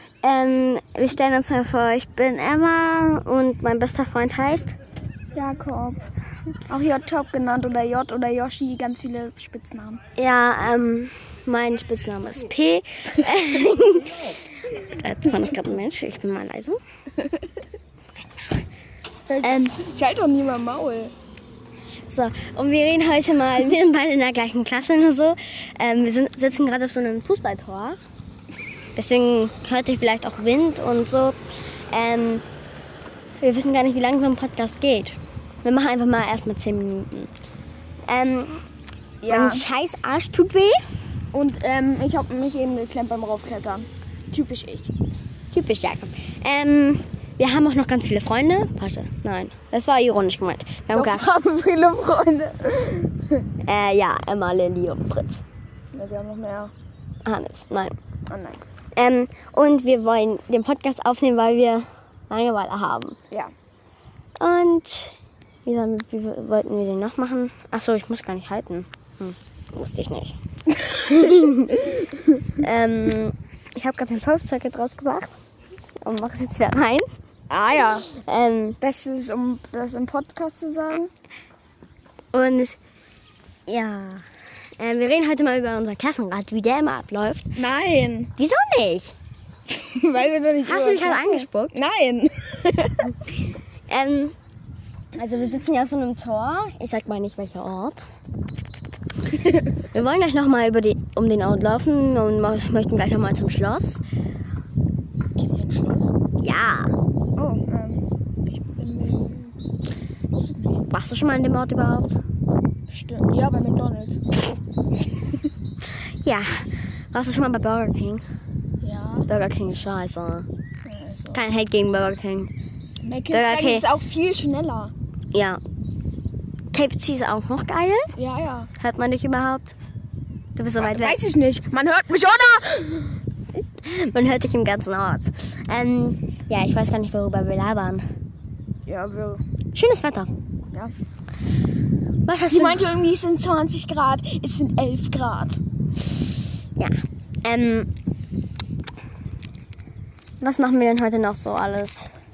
Ähm, wir stellen uns mal vor, ich bin Emma und mein bester Freund heißt. Jakob. Auch J-Top genannt oder J oder Yoshi, ganz viele Spitznamen. Ja, ähm, mein Spitzname ist P. Äh, Davon ist gerade ein Mensch, ich bin mal leise. Ähm, Ich halte doch nie mal Maul. So, und wir reden heute mal, wir sind beide in der gleichen Klasse nur so. Ähm, wir sind, sitzen gerade schon im Fußballtor. Deswegen hört ihr vielleicht auch Wind und so. Ähm, wir wissen gar nicht, wie lange so ein Podcast geht. Wir machen einfach mal erstmal 10 Minuten. Ähm, Ja. Mein scheiß Arsch tut weh. Und ähm, ich habe mich eben geklemmt beim Raufklettern. Typisch ich. Typisch Jakob. Ähm, wir haben auch noch ganz viele Freunde. Warte, nein, das war ironisch gemeint. Wir haben Doch, gar, haben viele Freunde. äh, ja, Emma, Lilly und Fritz. Ja, wir haben noch mehr. Hannes, nein. Oh nein. Ähm, und wir wollen den Podcast aufnehmen, weil wir Langeweile haben. Ja. Und wie, sollen, wie wollten wir den noch machen? Achso, ich muss gar nicht halten. Hm, wusste ich nicht. ähm, ich habe gerade den Pulp Circuit rausgemacht und mache es jetzt wieder rein. Ah ja. Ähm, Bestes, um das im Podcast zu sagen. und es- ja, ähm, wir reden heute mal über unseren Klassenrat, wie der immer abläuft. Nein. Wieso nicht? Weil wir noch nicht Hast du mich gerade angespuckt? Nein. Ähm, also wir sitzen ja auf so einem Tor. Ich sag mal nicht welcher Ort. wir wollen gleich nochmal über die, um den Ort laufen und mo- möchten gleich nochmal zum Schloss. Gibt's hier ein Schloss? Ja. Oh, ähm. Ich bin. Wusste ich nicht. Warst du schon mal an dem Ort überhaupt? Stimmt. Ja, bei McDonalds. Ja. Warst du schon mal bei Burger King? Ja. Burger King ist scheiße. Also. Kein Hate gegen Burger King. McDonalds Okay. ist auch viel schneller. Ja. KFC ist auch noch geil. Ja, ja. Hört man dich überhaupt? Du bist so weit weg. Weiß ich nicht. Man hört mich, oder? Man hört dich im ganzen Ort. Ähm, ja, ich weiß gar nicht, worüber wir labern. Ja, wir. Schönes Wetter. Ja. Was hast Sie du? meinte irgendwie, es sind 20 Grad. Es sind 11 Grad. Ja. Ähm, was machen wir denn heute noch so alles?